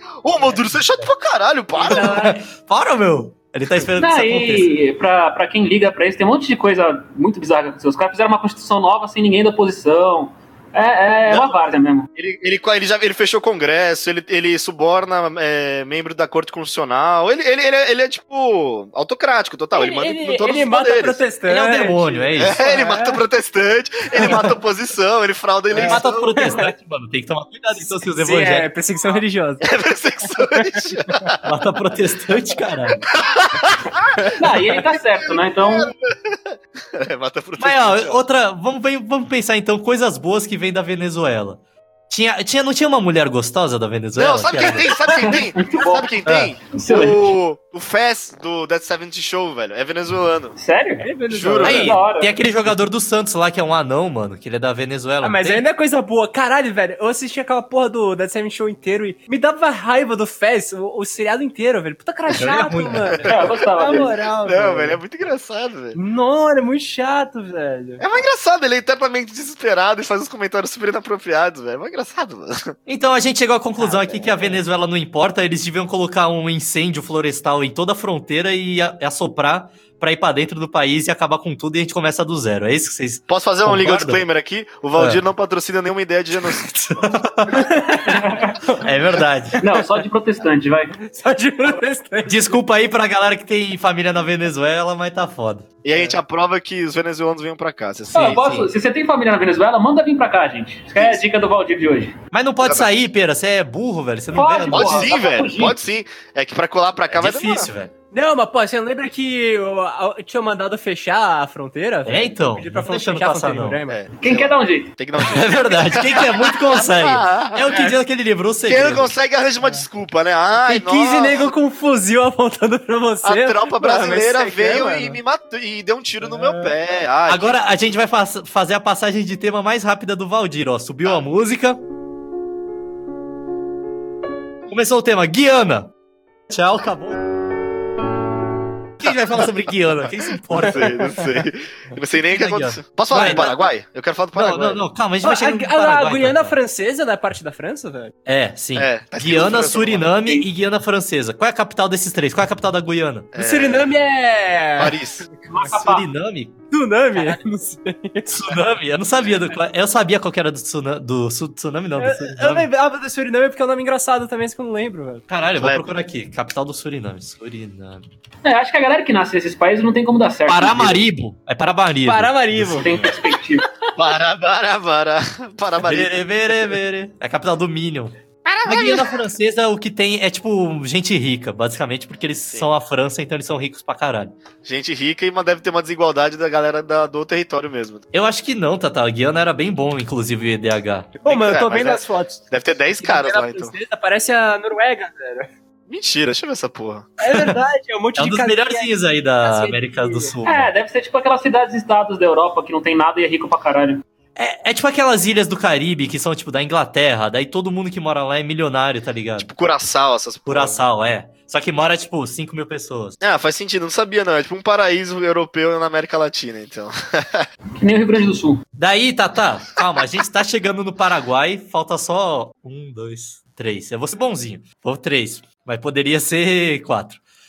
Ô, Maduro, você é chato pra caralho, para! Para, meu! Ele tá esperando que isso aconteça. Daí, pra, pra quem liga pra isso, tem um monte de coisa muito bizarra que aconteceu. Os caras fizeram uma constituição nova sem ninguém da oposição. É, é uma várzea mesmo. Ele, ele, ele já ele fechou o Congresso, ele, ele suborna é, membro da Corte Constitucional, ele, ele, ele, é, ele é, tipo, autocrático total, ele, manda em todos ele os mata poderes. protestante. Ele é o demônio, é isso. É, ele mata protestante, ele mata oposição, ele frauda a Ele eleição. mata protestante, mano. Tem que tomar cuidado então se os Sim, evangélicos. é perseguição religiosa. Perseguições. Mata tá protestante, caralho. Não, e ele tá certo, né? Então, É, mata por Mas, ó, tudo. outra. Vamos, ver- vamos pensar então, coisas boas que vêm da Venezuela. Tinha, tinha, não tinha uma mulher gostosa da Venezuela? Não, sabe Que quem era- tem? Sabe quem tem? Sabe quem tem? Ah, excelente. O, o Fez do Dead 70 Show, velho. É venezuelano. é Sério? Juro, Aí, velho. Da hora. tem aquele jogador do Santos lá que é um anão, mano, que ele é da Venezuela. Ah, mas tem? ainda é coisa boa. Caralho, velho, eu assisti aquela porra do Dead Seven Show inteiro e me dava raiva do Fez, o, o seriado inteiro, velho. Puta cara chato, né? mano. É, eu gostava Na dele. moral, Não, velho, é muito engraçado, velho. Não, ele é muito chato, velho. É mais engraçado, ele é eternamente desesperado e faz uns comentários super inapropriados, velho. É mais engraçado, mano. Então a gente chegou à conclusão aqui que a Venezuela não importa, eles deviam colocar um incêndio florestal em toda a fronteira e a- assoprar pra ir pra dentro do país e acabar com tudo e a gente começa do zero. É isso que vocês. Posso fazer um Concordo. legal disclaimer aqui? O É. Valdir não patrocina nenhuma ideia de genocídio. É verdade. Não, só de protestante, vai. Só de protestante. Desculpa aí pra galera que tem família na Venezuela, mas tá foda. E aí a gente aprova que os venezuelanos venham pra cá. Você É. Ah, sabe? eu posso- se você tem família na Venezuela, manda vir pra cá, gente. Isso que é a dica do Valdir de hoje. Mas não pode sair, pera, você é burro, velho. Você não Pode, vê a porra, tá Pode dá sim, pra velho. fugir. Pode sim. É que pra colar pra cá É vai difícil, velho. Não, mas pô, você lembra que eu, eu tinha mandado fechar a fronteira? É, então. Pedir pra né? Não tá fechar deixando a passar, não. fronteira em Roraima. demorar. É, Quem quer dar um jeito? Tem que dar um jeito. Ah, É verdade. Quem quer muito consegue. É o que diz aquele livro, o Quem segredo. não consegue É. arranja uma desculpa, né? Ai, Tem 15 nossa, nego com um fuzil apontando pra você. A tropa Ah, Mano, brasileira mas isso aqui é, veio e mano. me matou e deu um tiro no meu pé. Ai, Agora a gente vai fa- fazer a passagem de tema mais rápida do Valdir, ó. Subiu a música. Começou o tema, Guiana. Tchau, acabou. Quem vai falar sobre Guiana? Quem se não importa? sei, não sei. Eu Não sei nem o que Aqui, ó. aconteceu. Posso falar Vai, do Paraguai? Eu quero falar do Não, Paraguai. não, não, calma, a gente Ó, vai chegar no Ah, a, a, a Paraguai, Guiana cara. Francesa não é parte da França, velho? É, sim. É, tá escrito Guiana, França, Suriname e Guiana Francesa. Qual é a capital desses três? Qual é a capital da Guiana? O Suriname é. Paris. Macapá. Suriname? Tsunami? Não sei. Tsunami? Eu não sabia. Do, eu sabia qual que era do tsunami. Do su- tsunami, não. Do Eu Suriname. lembrava do Suriname porque é um nome engraçado também, só que eu não lembro, velho. Caralho, eu vou Vai. procurar aqui. Capital do Suriname. Suriname. É, acho que a galera que nasce nesses países não tem como dar certo. Paramaribo. É Paramaribo. Paramaribo. Não Tem perspectiva. Pará, pará, pará. Pará, Paris. Bere, bere, bere. É a capital do Minion. A Guiana Francesa, o que tem é tipo gente rica, basicamente, porque eles são a França, então eles são ricos pra caralho. Gente rica e uma- deve ter uma desigualdade da galera da- do território mesmo. Eu acho que não, Tata. A Guiana era bem bom, inclusive, o EDH. Ô, mano, eu É, tô mas vendo é- as fotos. Deve ter 10 caras lá, então. Francesa Parece a Noruega, velho. Mentira, deixa eu ver essa porra. É verdade, é um monte É um de dos casinha. melhorzinhos aí da casinha de América do Sul. É, deve ser tipo aquelas cidades-estados da Europa que não tem nada e é rico pra caralho. É, é tipo aquelas ilhas do Caribe que são, tipo, da Inglaterra, daí todo mundo que mora lá é milionário, tá ligado? Tipo, Curaçao, essas porra. Curaçao, é. Só que mora, tipo, 5 mil pessoas. Ah, faz sentido, não sabia não. É tipo um paraíso europeu na América Latina, então. Que nem o Rio Grande do Sul. Daí, Tata, calma, a gente tá chegando no Paraguai, falta só um, dois, três. Eu vou ser bonzinho, vou três, mas poderia ser quatro.